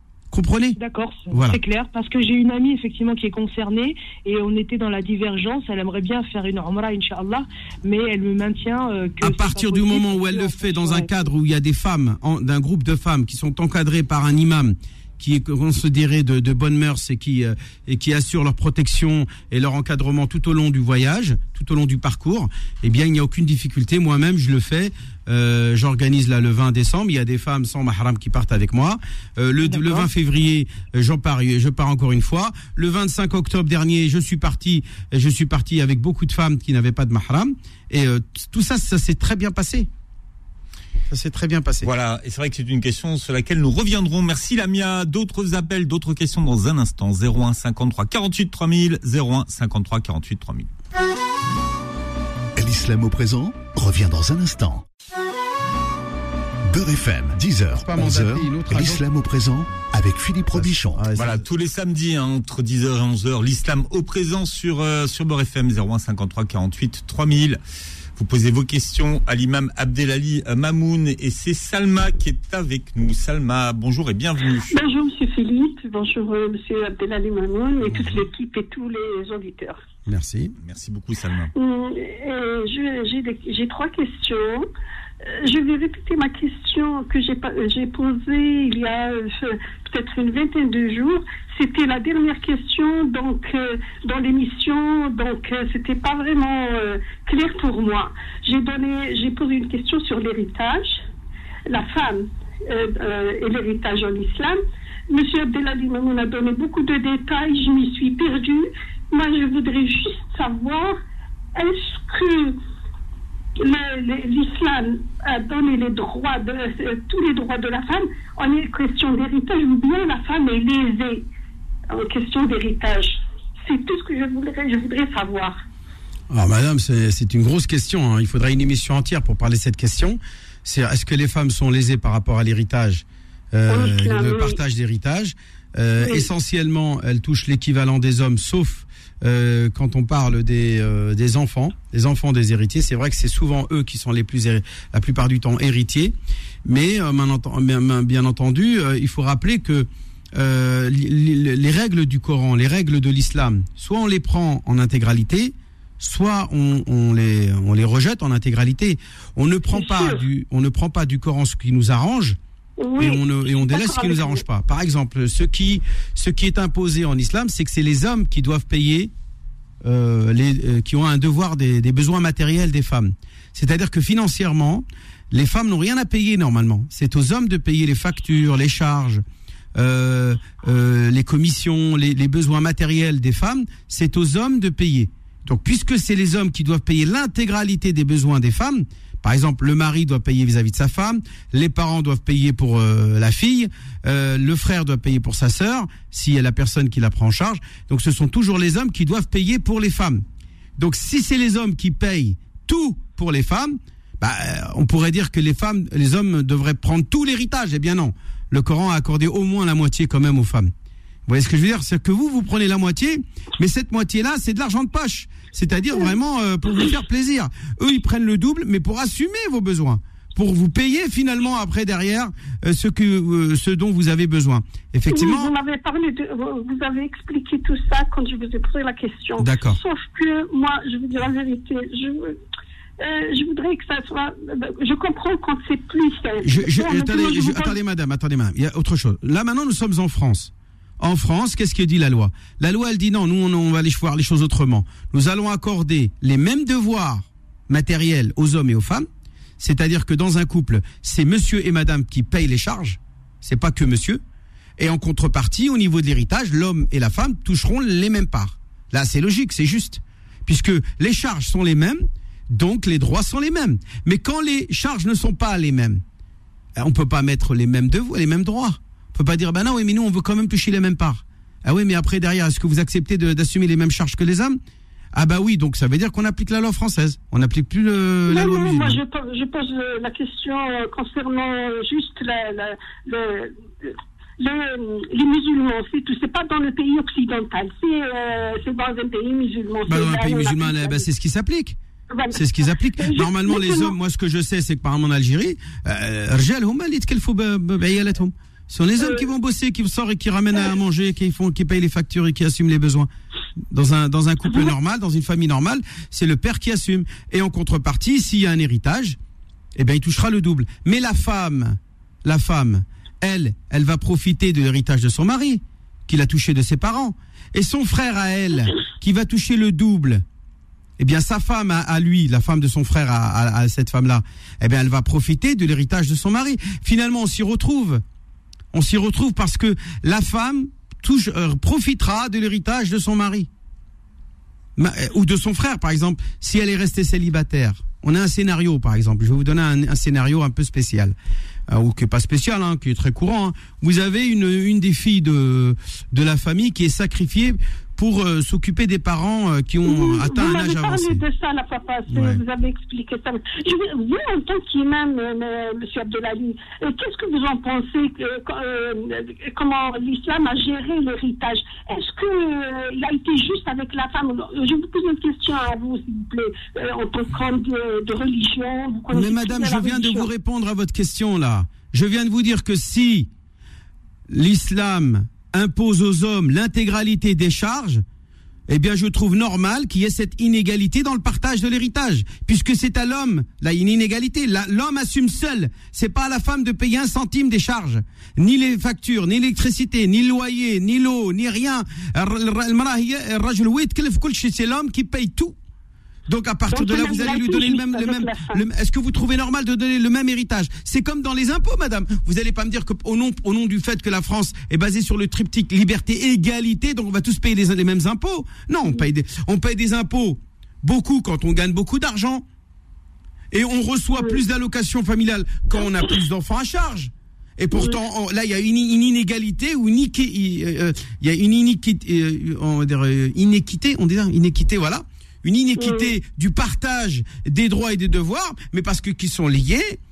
Comprenez? D'accord, c'est Voilà. clair. Parce que j'ai une amie effectivement qui est concernée et on était dans la divergence. Elle aimerait bien faire une Umrah, Inch'Allah, mais elle me maintient euh, que. à partir du moment où elle le fait dans un cadre où il y a des femmes, d'un groupe de femmes qui sont encadrées par un imam qui est considéré de, de bonnes mœurs et qui euh, et qui assure leur protection et leur encadrement tout au long du voyage, tout au long du parcours, eh bien il n'y a aucune difficulté. Moi-même, je le fais. Euh, J'organise là le 20 décembre. Il y a des femmes sans mahram qui partent avec moi. Euh, le, le 20 février, euh, j'en pars, je pars encore une fois. Le 25 octobre dernier, je suis parti. Je suis parti avec beaucoup de femmes qui n'avaient pas de mahram. Et euh, tout ça, ça s'est très bien passé. Ça s'est très bien passé. Voilà, et c'est vrai que c'est une question sur laquelle nous reviendrons. Merci Lamia. D'autres appels, d'autres questions dans un instant. 01 53 48 3000, 01 53 48 3000. L'islam au présent revient dans un instant. Beurre FM, 10h, Pas mandaté, une 11h, autre agence. l'islam au présent avec Philippe Robichon. Ah, Voilà, tous les samedis, hein, entre 10h et 11h, l'islam au présent sur, euh, sur Beurre FM 01 53 48 3000. Vous posez vos questions à l'imam Abdelali Mamoun et c'est Salma qui est avec nous. Salma, bonjour et bienvenue. Bonjour Monsieur Philippe, bonjour euh, Monsieur Abdelali Mamoun et toute l'équipe et tous les auditeurs. Merci. Merci beaucoup Salma. Hum, j'ai trois questions. Euh, Je vais répéter ma question que j'ai j'ai posée il y a euh, peut-être une vingtaine de jours. C'était la dernière question donc euh, dans l'émission, donc euh, c'était pas vraiment euh, clair pour moi. J'ai posé une question sur l'héritage, la femme euh, euh, et l'héritage en islam. Monsieur Abdelali Mamoun a donné beaucoup de détails, je m'y suis perdue. Moi, je voudrais juste savoir, est-ce que l'islam a donné les droits de, euh, tous les droits de la femme en question d'héritage ou bien la femme est lésée en question d'héritage C'est tout ce que je voudrais, je voudrais savoir. Alors, madame, c'est une grosse question. hein. Il faudrait une émission entière pour parler de cette question. C'est est-ce que les femmes sont lésées par rapport à l'héritage, euh, Oui, le partage d'héritage Euh, Oui. Essentiellement, elles touchent l'équivalent des hommes, sauf euh, quand on parle des, euh, des enfants, des enfants des héritiers. C'est vrai que c'est souvent eux qui sont les plus, la plupart du temps, héritiers. Mais euh, bien enten- bien- bien entendu, euh, il faut rappeler que euh, les règles du Coran, les règles de l'islam, soit on les prend en intégralité, soit on, on les on les rejette en intégralité. On ne prend pas sûr. du on ne prend pas du Coran ce qui nous arrange Oui. et on ne- et on délaisse ce qui nous avec arrange vous. pas. Par exemple, ce qui ce qui est imposé en islam, c'est que c'est les hommes qui doivent payer euh, les euh, qui ont un devoir des, des besoins matériels des femmes. C'est-à-dire que financièrement, les femmes n'ont rien à payer normalement. C'est aux hommes de payer les factures, les charges, euh, euh, les commissions, les, les besoins matériels des femmes. C'est aux hommes de payer. Donc, puisque c'est les hommes qui doivent payer l'intégralité des besoins des femmes, par exemple, le mari doit payer vis-à-vis de sa femme, les parents doivent payer pour euh, la fille, euh, le frère doit payer pour sa sœur, si la personne qui la prend en charge. Donc, ce sont toujours les hommes qui doivent payer pour les femmes. Donc, si c'est les hommes qui payent tout pour les femmes, bah, euh, on pourrait dire que les femmes, les hommes devraient prendre tout l'héritage. Eh bien non, le Coran a accordé au moins la moitié quand même aux femmes. Vous voyez ce que je veux dire? C'est que vous, vous prenez la moitié, mais cette moitié-là, c'est de l'argent de poche. C'est-à-dire vraiment euh, pour vous faire plaisir. Eux, ils prennent le double, mais pour assumer vos besoins, pour vous payer finalement après derrière euh, ce que, euh, ce dont vous avez besoin. Oui, Effectivement. vous m'avez parlé de, vous avez expliqué tout ça quand je vous ai posé la question. D'accord. Sauf que moi, je vous dis la vérité, je, euh, je voudrais que ça soit. Je comprends quand c'est plus simple. Je, attendez, madame, attendez, madame. Il y a autre chose. Là, maintenant, nous sommes en France. En France, qu'est-ce que dit la loi? La loi, elle dit non, nous, on, va aller voir les choses autrement. Nous allons accorder les mêmes devoirs matérielles aux hommes et aux femmes. C'est-à-dire que dans un couple, c'est monsieur et madame qui payent les charges, c'est pas que monsieur. Et en contrepartie, au niveau de l'héritage, l'homme et la femme toucheront les mêmes parts. Là, c'est logique, c'est juste. Puisque les charges sont les mêmes, donc les droits sont les mêmes. Mais quand les charges ne sont pas les mêmes, on peut pas mettre les mêmes devoirs, les mêmes droits. On peut pas dire, ben non, oui, mais nous, on veut quand même toucher les mêmes parts. Ah oui, mais après, derrière, est-ce que vous acceptez d'assumer les mêmes charges que les hommes ah bah oui, donc ça veut dire qu'on applique la loi française. On n'applique plus le, la loi non, moi je, je, pose la question euh, concernant juste la, la, le, les musulmans, c'est tout. C'est pas dans le pays occidental, c'est euh, dans un pays musulman. Bah dans un pays musulman, bah, c'est ce qui s'applique. C'est ce qu'ils appliquent. Normalement, les hommes, moi, ce que je sais, c'est que par exemple en Algérie, euh, ce sont les hommes qui vont bosser, qui sortent et qui ramènent à manger, qui font, qui payent les factures et qui assument les besoins. Dans un, dans un couple normal, dans une famille normale, c'est le père qui assume. Et en contrepartie, s'il y a un héritage, eh bien, il touchera le double. Mais la femme, la femme, elle, elle va profiter de l'héritage de son mari, qu'il a touché de ses parents. Et son frère à elle, qui va toucher le double, eh bien sa femme à, lui, la femme de son frère à, cette femme-là, eh bien elle va profiter de l'héritage de son mari. Finalement, on s'y retrouve on s'y retrouve parce que la femme euh, profitera de l'héritage de son mari. Euh, ou de son frère, par exemple, si elle est restée célibataire. On a un scénario, par exemple. Je vais vous donner un, scénario un peu spécial. Euh, ou qui est pas spécial, hein, qui est très courant. Hein. Vous avez une, des filles de la famille qui est sacrifiée pour euh, s'occuper des parents euh, qui ont atteint un âge avancé. Vous avez parlé de ça la fois passée, vous avez expliqué ça. Je, vous, en tant qu'imam, euh, M. Abdelali, qu'est-ce que vous en pensez Comment l'islam a géré l'héritage? Est-ce qu'il a été juste avec la femme? Je vous pose une question à vous, s'il vous plaît, en tant qu'homme de, de, religion. Mais madame, je viens de vous répondre à votre question là. Je viens de vous dire que si l'islam impose aux hommes l'intégralité des charges, eh bien, je trouve normal qu'il y ait cette inégalité dans le partage de l'héritage, puisque c'est à l'homme, là, une inégalité. L'homme assume seul. C'est pas à la femme de payer un centime des charges, ni les factures, ni l'électricité, ni le loyer, ni l'eau, ni rien. C'est l'homme qui paye tout. Donc à partir de là, vous allez lui donner le même, le même. Est-ce que vous trouvez normal de donner le même héritage? C'est comme dans les impôts, madame. Vous n'allez pas me dire qu'au nom, au nom du fait que la France est basée sur le triptyque liberté, égalité, donc on va tous payer les, les mêmes impôts. Non, on paye des, on paye des impôts beaucoup quand on gagne beaucoup d'argent, et on reçoit plus d'allocations familiales quand on a plus d'enfants à charge. Et pourtant, là, il y a une, inégalité ou une, il y a une inéquité, on va dire, inéquité, on dit inéquité, voilà une inéquité du partage des droits et des devoirs, mais parce que qui sont liés